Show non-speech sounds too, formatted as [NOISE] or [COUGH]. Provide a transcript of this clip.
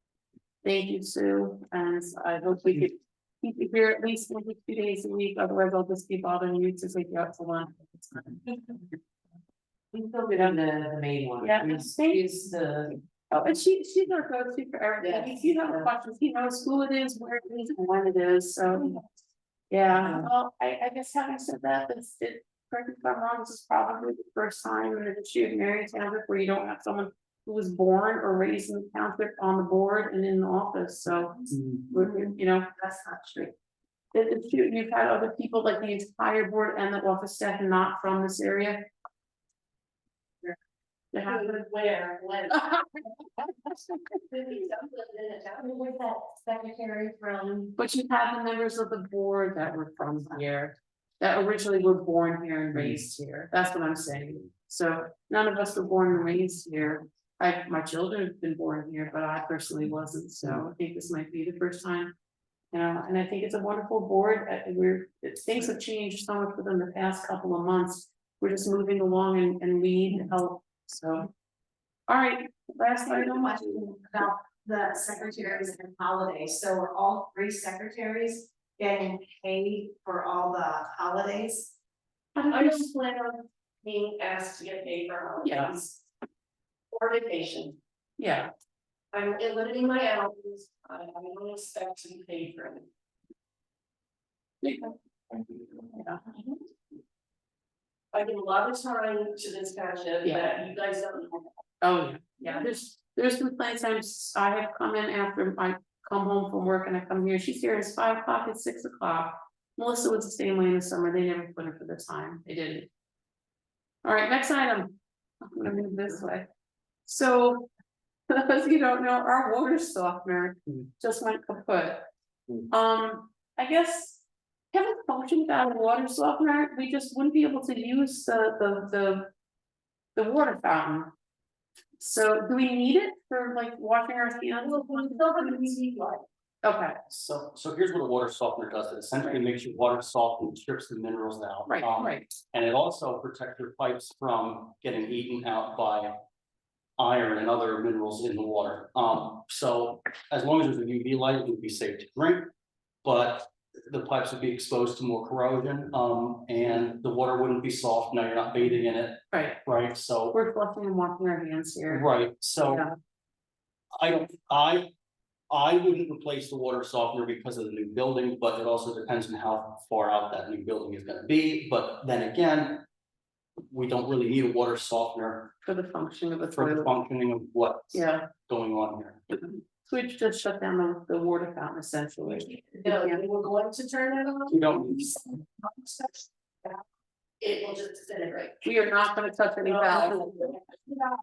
Thank you, Sue, and I hope we could keep you here at least one to two days a week, otherwise I'll just be bothering you to take you out to lunch. We still get on the, the main one. Yeah, We I think- Use the, Oh, and she, she's our go-to for everything, if you have questions, he knows who it is, where it is, and when it is, so. Yeah, well, I, I guess having said that, this, it, correct me if I'm wrong, this is probably the first time in the history of Marion Township where you don't have someone. Who was born or raised in the township on the board and in the office, so, we're- we're, you know, that's not true. It- it's true, you've had other people, like the entire board and the office staff not from this area. It happened. where, when. With that secretary from, But you have the members of the board that were from here, that originally were born here and raised here, that's what I'm saying. So none of us were born and raised here, I, my children have been born here, but I personally wasn't, so I think this might be the first time. You know, and I think it's a wonderful board, uh, we're, it- things have changed so much within the past couple of months, we're just moving along and, and we need help, so. All right, last a item, question about the secretaries and holidays, so are all three secretaries getting paid for all the holidays? I I don't- just plan on being asked to get paid for holidays. Yes. Or vacation, yeah, I'm limiting my hours, I I don't expect to be paid for it. yeah, I give a lot of time to this township Yeah. that you guys don't know. oh, yeah. Yeah, there's, there's been plenty of times I have come in after I come home from work and I come here, she's here, it's five o'clock, it's six o'clock. Melissa was the same way in the summer, they never put her for the time, they didn't. All right, next item. I'm gonna move this way. So, [LAUGHS] for those of you who don't know, our water softener just went kaput. Hmm. Um, I guess Kevin functioned without a water softener, we just wouldn't be able to use the, the, the, the water fountain. So do we need it for like washing our hands? Okay, So, so here's what a water softener does, it essentially makes your water soft and strips the minerals out. right, Um, right, And it also protects your pipes from getting eaten out by iron and other minerals in the water. Um, so as long as there's a UV light, it would be safe to drink. But the pipes would be exposed to more corrosion, um, and the water wouldn't be soft, now you're not bathing in it, right. right? So We're flushing and washing our hands here. Right, so. Yeah. I don't, I, I wouldn't replace the water softener because of the new building, but it also depends on how far out that new building is gonna be, but then again. We don't really need a water softener For the function of the for the toilet. functioning of what's Yeah, going on here. so we just shut down the, the water fountain essentially. No, you were going to turn that on. We don't, It will just disintegrate. We are not gonna touch any valve.